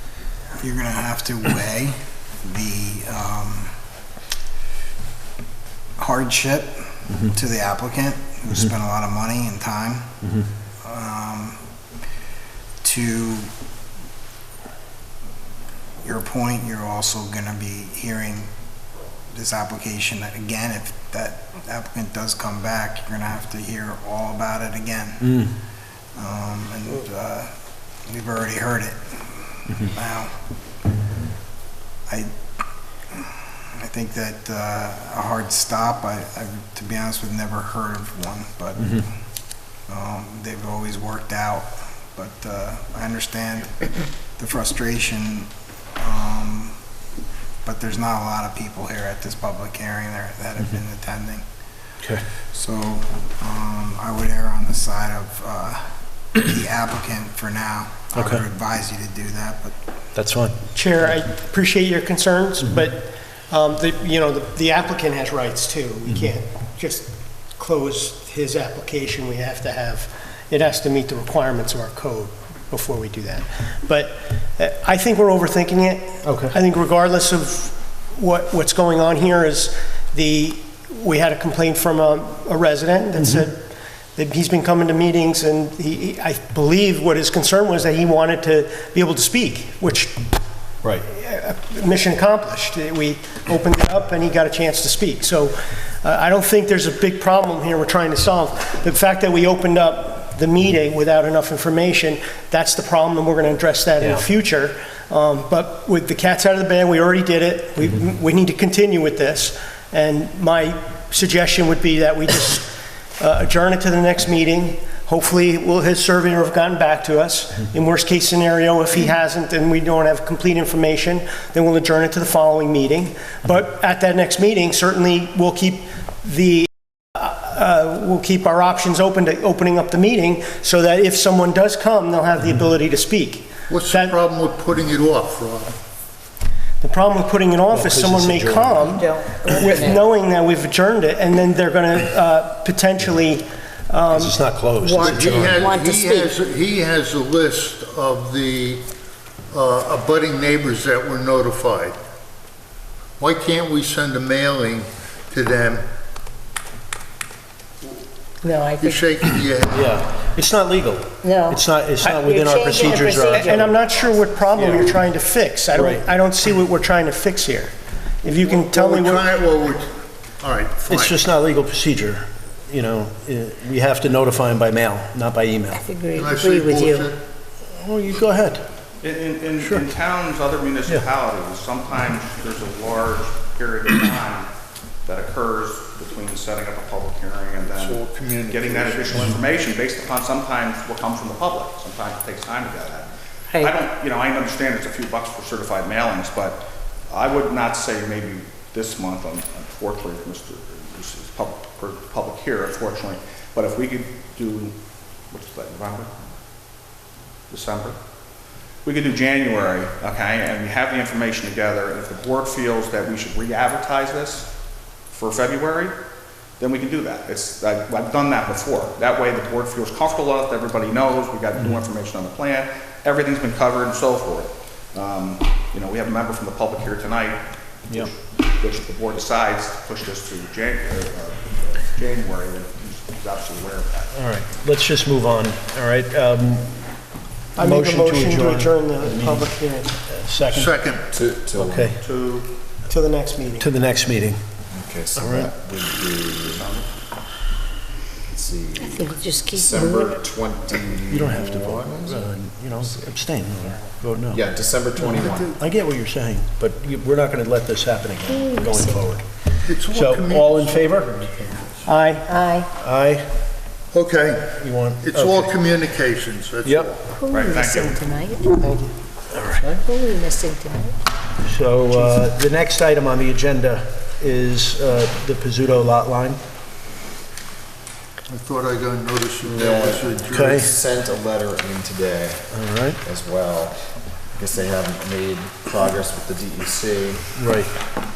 you're gonna have to weigh the um, hardship to the applicant, who spent a lot of money and time, um, to your point, you're also gonna be hearing this application, that again, if that applicant does come back, you're gonna have to hear all about it Mm, again. Um, and, uh, we've already heard it now. I, I think that uh, a hard stop, I, I- to be honest, we've never heard of one, but um, they've always worked out. But uh, I understand the frustration, um, but there's not a lot of people here at this public hearing there that have been attending. Okay. So um, I would err on the side of uh, the applicant for now. I would Okay. advise you to do that, but That's fine. Chair, I appreciate your concerns, but, um, the, you know, the- the applicant has rights too. We can't just close his application. We have to have, it has to meet the requirements of our code before we do that. But uh, I think we're overthinking it. Okay. I think regardless of what, what's going on here is the, we had a complaint from a a resident that said that he's been coming to meetings and he, he- I believe what his concern was that he wanted to be able to speak, which Right. mission accomplished. Eh, We opened it up, and he got a chance to speak. So uh, I don't think there's a big problem here we're trying to solve. The fact that we opened up the meeting without enough information, that's the problem, and we're going to address that in Yeah. the future. Um, But with the cat's out of the bag, we already did it. We we need to continue with this. And my suggestion would be that we just uh, adjourn it to the next meeting. Hopefully, will his surveyor have gotten back to us? In worst-case scenario, if he hasn't and we don't have complete information, then we'll adjourn it to the following meeting. But at that next meeting, certainly, we'll keep the, uh, we'll keep our options open to opening up the meeting so that if someone does come, they'll have the ability to speak. What's the That- problem with putting it off, Rob? The problem with putting it off is 'cause someone it's may adjourned. come Don't. with knowing that we've adjourned it, and then they're going to potentially, It's not closed. Why- It's He adjourned. has- Want to he speak. has- He has a list of the uh, abutting neighbors that were notified. Why can't we send a mailing to them? No, I You're think, shaking your head. Yeah, it's not legal. No. It's not, it's I- not within our You're changing the procedures. or our- procedure. and I'm not sure what problem you're trying to fix. I Right. don't, I don't see what we're trying to fix here. If you can tell Well, me we're what, trying, well, we're, all right, It's fine. just not legal procedure, you know, eh, we have to notify them by mail, not by email. I agree Can I agree say with you. bullshit? Oh, Well, you go ahead. In, in- in, in towns, other municipalities, sometimes there's a large period of time that occurs between setting up a public hearing and So then communication. getting that additional information based upon sometimes what comes from the public. Sometimes it takes time to get that. Right. I don't, you know, I understand it's a few bucks for certified mailings, but I would not say maybe this month, un- unfortunately, if Mr., this is public, for public here, unfortunately, but if we could do, what's that, November? December? We could do January, okay, and we have the information together, and if the board feels that we should re-advertise this for February, then we can do that. It's, I've, I've done that before. That way, the board feels comfortable enough, everybody knows, we got new information on the plan, everything's been covered and so forth. Um, you know, we have a member from the public here tonight. Yeah. Which the board decides to push this to Jan, uh, uh, January, and he's absolutely aware of that. All right, let's just move on, all right? um, I make a motion to adjourn the public hearing Second, Second, To, to. okay, To to the next meeting. to the next meeting. Okay, so All right. that would be, let's see, I think just keep moving. December twenty-one? You don't have to vote, uh, you know, abstain or vote no. Yeah, December twenty-one. I get what you're saying, but you- we're not going to let this happen again going forward. it's all So, all in community. favor? Aye. Aye. Aye, Okay, you want? it's all okay. communications, that's all. Yep, Who are Right, we thank missing you. tonight? Who are we missing tonight? so uh, the next item on the agenda is uh, the Pizzuto lot line. I thought I got notice that there was a jury. Okay. They Sent a letter in today All right, as well. I Guess they haven't made progress with the DEC. right.